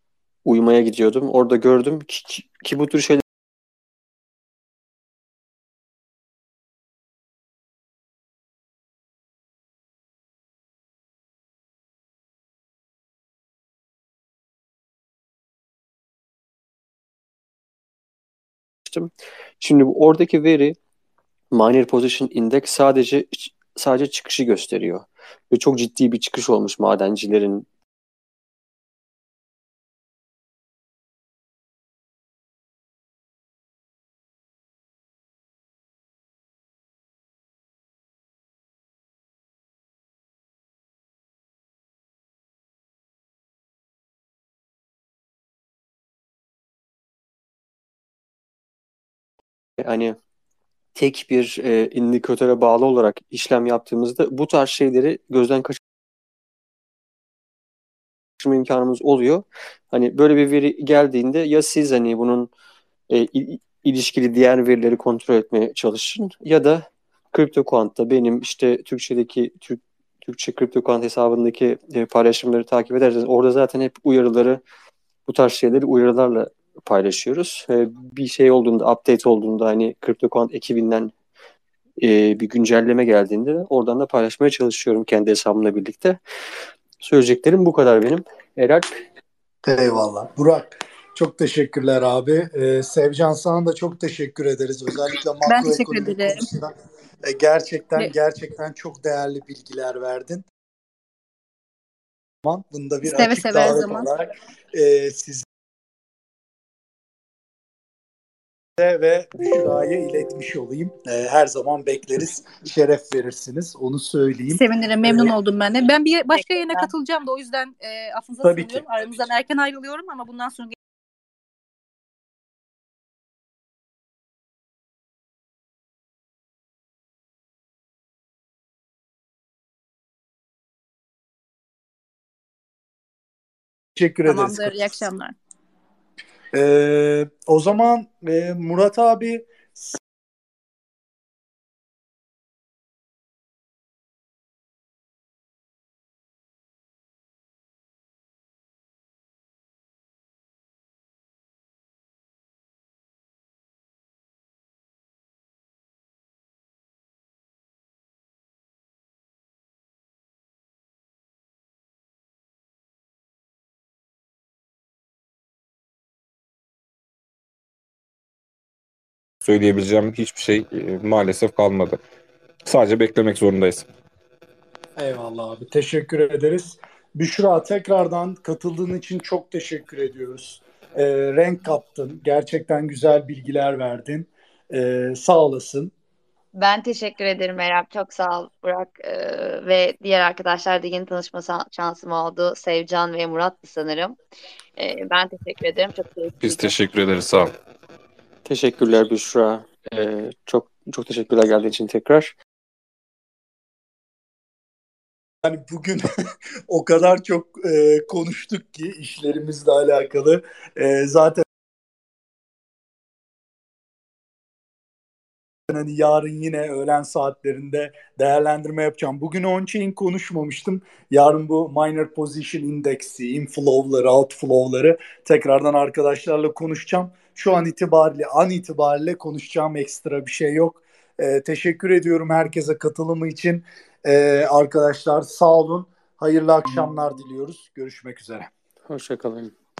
uyumaya gidiyordum. Orada gördüm ki, ki bu tür şeyler Şimdi bu oradaki veri Miner Position Index sadece sadece çıkışı gösteriyor. Ve çok ciddi bir çıkış olmuş madencilerin hani tek bir e, indikatöre bağlı olarak işlem yaptığımızda bu tarz şeyleri gözden kaçırma imkanımız oluyor. Hani böyle bir veri geldiğinde ya siz hani bunun e, ilişkili diğer verileri kontrol etmeye çalışın ya da CryptoQuant'ta benim işte Türkçedeki Türk Türkçe CryptoQuant hesabındaki e, paylaşımları takip ederseniz orada zaten hep uyarıları bu tarz şeyleri uyarılarla paylaşıyoruz. E, bir şey olduğunda, update olduğunda hani CryptoQuant ekibinden e, bir güncelleme geldiğinde oradan da paylaşmaya çalışıyorum kendi hesabımla birlikte. Söyleyeceklerim bu kadar benim. Erak. Eyvallah. Burak. Çok teşekkürler abi. Ee, Sevcan sana da çok teşekkür ederiz. Özellikle makroekonomi konusunda. Ee, gerçekten gerçekten çok değerli bilgiler verdin. Bunda bir seve açık seve davet olarak e, siz ve Büşra'ya iletmiş olayım. E, her zaman bekleriz. Şeref verirsiniz. Onu söyleyeyim. Sevinirim. Memnun ee, oldum ben de. Ben bir başka yayına katılacağım da o yüzden e, affınıza tabii sığınıyorum. Ki. Aramızdan erken ayrılıyorum ama bundan sonra Teşekkür Tamamdır, ederiz. Tamamdır. İyi akşamlar. Ee, o zaman e, Murat abi söyleyebileceğim hiçbir şey e, maalesef kalmadı. Sadece beklemek zorundayız. Eyvallah abi. Teşekkür ederiz. Büşra tekrardan katıldığın için çok teşekkür ediyoruz. E, renk kattın. Gerçekten güzel bilgiler verdin. E, sağ olasın. Ben teşekkür ederim Meryem. Çok sağ ol Burak. Ee, ve diğer arkadaşlar da yeni tanışma şansım oldu. Sevcan ve Murat'tı sanırım. Ee, ben teşekkür ederim. Çok keyifliydi. Biz teşekkür ederiz. Sağ ol. Teşekkürler Büşra. Ee, çok çok teşekkürler geldiğin için tekrar. Yani bugün o kadar çok e, konuştuk ki işlerimizle alakalı. E, zaten hani yarın yine öğlen saatlerinde değerlendirme yapacağım. Bugün on-chain konuşmamıştım. Yarın bu minor position indeksi, inflow'ları, outflow'ları tekrardan arkadaşlarla konuşacağım. Şu an itibariyle, an itibariyle konuşacağım ekstra bir şey yok. Ee, teşekkür ediyorum herkese katılımı için. Ee, arkadaşlar sağ olun. Hayırlı akşamlar diliyoruz. Görüşmek üzere. Hoşçakalın.